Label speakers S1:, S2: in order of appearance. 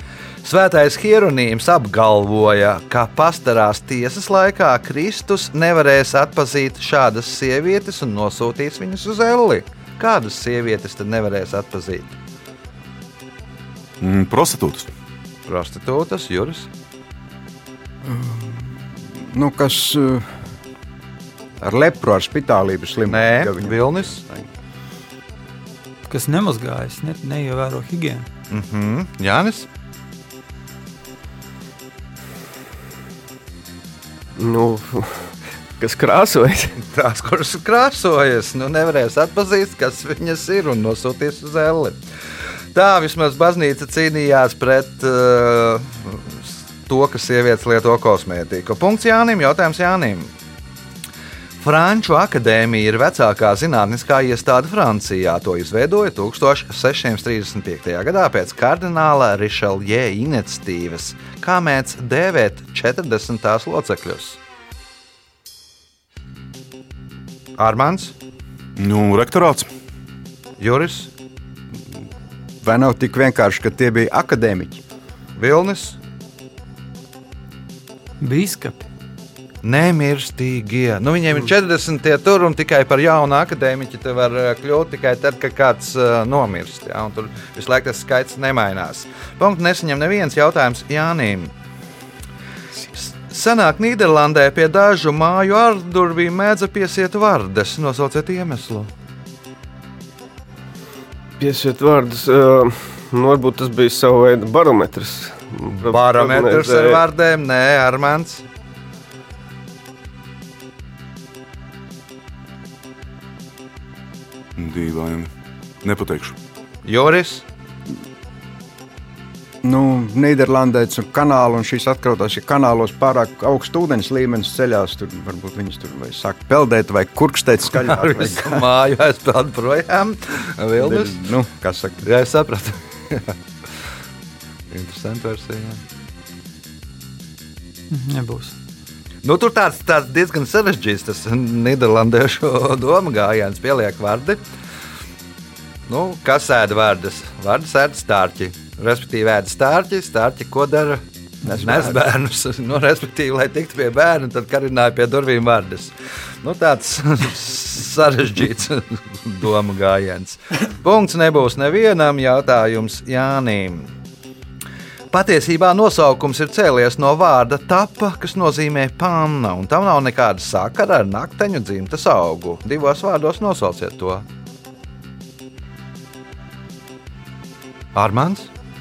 S1: Svētais Hieronīms apgalvoja, ka pastarās tiesas laikā Kristus nevarēs atpazīt šādas sievietes un nosūtīs viņas uz elli. Kādas sievietes tad nevarēs atpazīt?
S2: Mm, prostitūtas.
S1: Prostitūtas, Juris.
S3: Nu, kas uh, ar lepru, ar spitālību slimu.
S1: Nē,
S3: viņa-
S1: Vilnis.
S4: Kas nemazgājas, ne, neievēro higiēnu.
S1: Mhm. Jānis.
S5: Nu, kas krāsojas?
S1: Tās, kuras krāsojas, nu nevarēs atpazīt, kas viņas ir un nosūtīs uz elli. Tā vismaz baznīca cīnījās pret uh, to, ka sievietes lieto kosmētiku. Punkts Jānim, jautājums Jānim. Franču akadēmija ir vecākā zinātniskā iestāde Francijā. To izveidoja 1635. gadā pēc kardināla Rišeljē iniciatīvas. Kā mēdz dēvēt 40 tās locekļus? Armāns,
S2: Nu, rektorāts.
S1: Juris,
S3: Vai nav tik vienkārši, ka tie bija akadēmiķi?
S1: Vilnis,
S4: Bīskapi.
S1: Nemirstīgie. Nu, viņiem ir 40 tie tur un tikai par jaunu akadēmiķi te var eh, kļūt tikai tad, kad kāds uh, nomirst. Ja? Tur visu laiku tas skaits nemainās. Punkts nesaņem neviens jautājums Jānim. Senāk Nīderlandē pie dažu māju ārdurvīm mēdza piesiet vārdas. Nosauciet iemeslu.
S5: Piesiet vārdus. Uh, nu, varbūt tas bija sava veida barometrs.
S1: Parametrs ar vārdiem, nē, Armāns.
S2: Dīvaini. Nepateikšu.
S1: Joris.
S3: Nu, Nīderlandē ir kanāli, un šīs atkrautās, ja kanālos pārāk augsts ūdens līmenis ceļās, tur varbūt viņas tur vai sāk peldēt, vai kurkstēt skaļāk.
S1: Ar
S3: vai
S1: visu māju aizpeld projām. Vilnis.
S3: Nu, kas saka?
S1: Jā, es sapratu. Interesanti versija.
S4: Nebūs.
S1: Nu, tur tāds, tāds diezgan sarežģīts tas nīderlandiešu domu gājiens, pieliek vārdi. Nu, kas ēda vārdas? Vārdas ēda stārķi. Respektīvi, ēda stārķi. Stārķi ko dara? Nes, Nes bērnus. Nu, respektīvi, lai tiktu pie bērna, tad karināja pie durvīm vārdas. Nu, tāds sarežģīts domu gājiens. Punkts nebūs nevienam jautājums Jānim. Patiesībā nosaukums ir cēlies no vārda tapa, kas nozīmē panna, un tam nav nekāda sakara ar nakteņu dzimtas augu. Divos vārdos nosauciet to. Armāns?